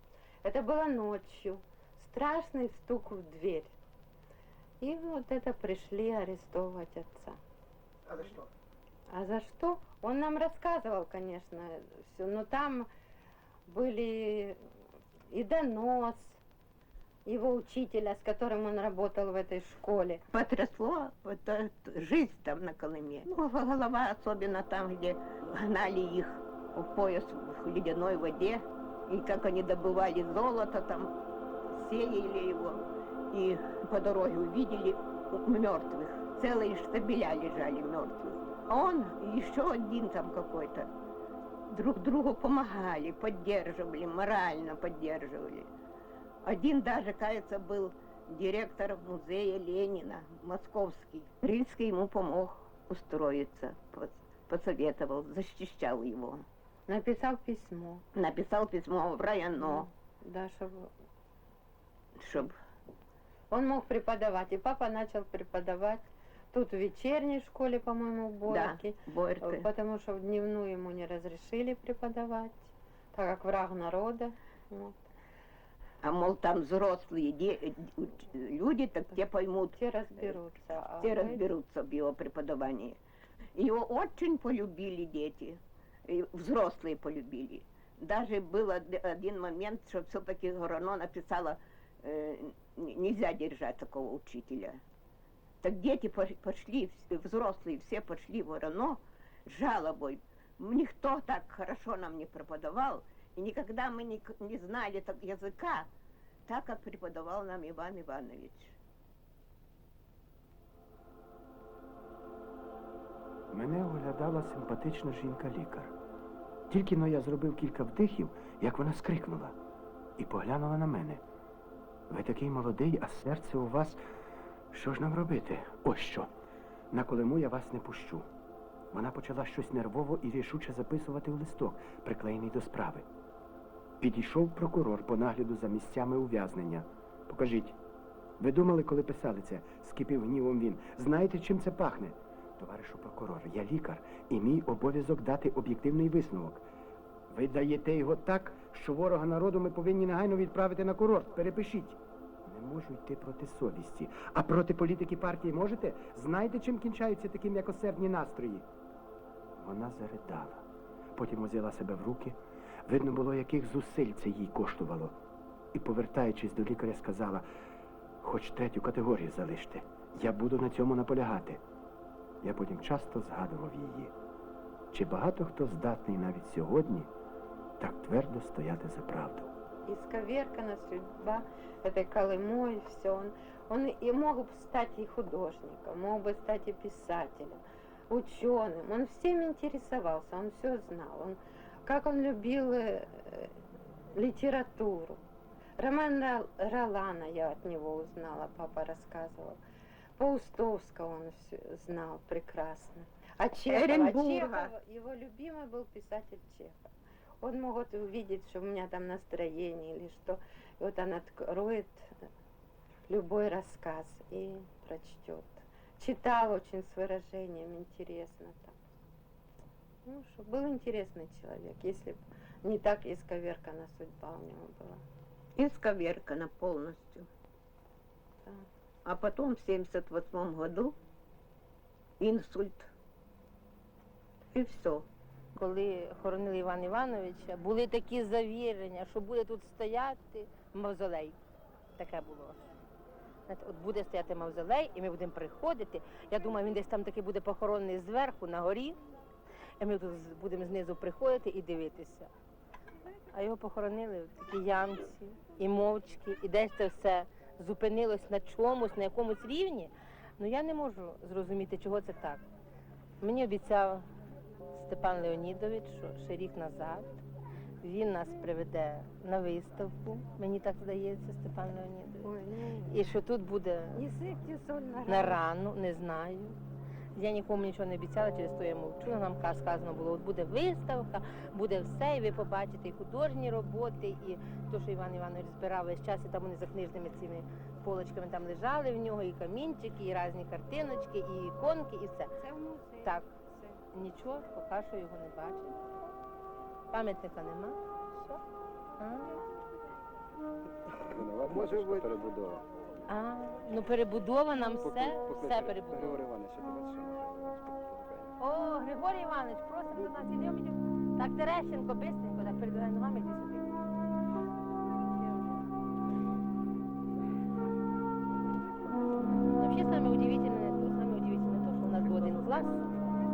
Это было ночью. Страшный стук в дверь. И вот это пришли арестовывать отца. А за что? А за что? Он нам рассказывал, конечно, все. Но там были и донос его учителя, с которым он работал в этой школе. Потрясло вот жизнь там на Колыме. Ну, голова особенно там, где гнали их в пояс в ледяной воде. И как они добывали золото там, сеяли его. И по дороге увидели мертвых. Целые штабеля лежали мертвых. А он еще один там какой-то. Друг другу помогали, поддерживали, морально поддерживали. Один даже, кажется, был директор музея Ленина, московский. Рильский ему помог устроиться, посоветовал, защищал его. Написал письмо. Написал письмо в районо. Ну, да, чтобы... Чтобы... Он мог преподавать, и папа начал преподавать тут в вечерней школе, по-моему, в Борке. Да, Борке. Э, потому что в дневную ему не разрешили преподавать, так как враг народа. Вот. А мол, там взрослые де- уч- люди, так те поймут, Все разберутся. а все мы- разберутся в его преподавании. Его очень полюбили дети, и взрослые полюбили. Даже был од- один момент, что все-таки Горано написала, э, нельзя держать такого учителя. Так дети пош- пошли, взрослые все пошли в Горано с жалобой. Никто так хорошо нам не преподавал, и никогда мы не, не знали так языка, так как преподавал нам Иван Иванович. Мене оглядала симпатична жінка-лікар. Тільки но я зробив кілька вдихів, як вона скрикнула і поглянула на мене. Ви такий молодий, а серце у вас. Що ж нам робити? Ось що. На Колиму я вас не пущу. Вона почала щось нервово і рішуче записувати в листок, приклеєний до справи. Підійшов прокурор по нагляду за місцями ув'язнення. Покажіть. Ви думали, коли писали це? скипів гнівом він. Знаєте, чим це пахне? Товаришу прокурор, я лікар, і мій обов'язок дати об'єктивний висновок. Ви даєте його так, що ворога народу ми повинні негайно відправити на курорт. Перепишіть. Не можу йти проти совісті. А проти політики партії можете? Знаєте, чим кінчаються такі м'якосердні настрої? Вона заридала. Потім узяла себе в руки. Видно було, яких зусиль це їй коштувало. І, повертаючись до лікаря, сказала, хоч третю категорію залиште, я буду на цьому наполягати. Я потім часто згадував її, чи багато хто здатний навіть сьогодні так твердо стояти за правду. Исковеркана судьба этой Колымой, все. Он, он и мог бы стать і художником, мог би стати писателем, ученым. Он всем интересовался, он все знал. Он как он любил э, литературу. Роман Ролана я от него узнала, папа рассказывал. Паустовского он всё знал прекрасно. А Чехова, Эренбурга. Чехова, его любимый был писатель Чехов. Он может увидеть, что у меня там настроение или что. И вот он откроет любой рассказ и прочтет. Читал очень с выражением, интересно там. Ну, что был интересный человек, если бы не так исковеркана судьба у него была. Исковеркана полностью. Да. А потом в 78 году инсульт. И все. Коли хоронили Івана Івановича, були такі завірення, що буде тут стояти мавзолей. Таке було. От буде стояти мавзолей, і ми будемо приходити. Я думаю, він десь там таки буде похоронений зверху, на горі. І ми тут будемо знизу приходити і дивитися. А його похоронили в такій ямці і мовчки, і десь це все зупинилось на чомусь, на якомусь рівні. Ну я не можу зрозуміти, чого це так. Мені обіцяв Степан Леонідович, що ще рік назад він нас приведе на виставку. Мені так здається, Степан Леонідович. Ой, ну, І що тут буде на рану, не знаю. Я нікому нічого не обіцяла, через то я мовчу. Нам сказано було, от буде виставка, буде все, і ви побачите і художні роботи, і то, що Іван Іванович збирав весь час, і там вони за книжними цими полочками там лежали в нього, і камінчики, і різні картиночки, і іконки, і все. Це в музеї. Так, Все. нічого, поки що його не бачить. Пам'ятника нема. Все. А, Може бути перебудова. А, ну перебудова нам все, все Григорій. Іванович, вас ще О, Григорій Іванович, просимо до нас, ідемо, ідемо. Так, Терещенко, бистренько, так перебігай ногами, йди сюди. Вообще саме удивительне саме удивительне то, що у нас був один клас,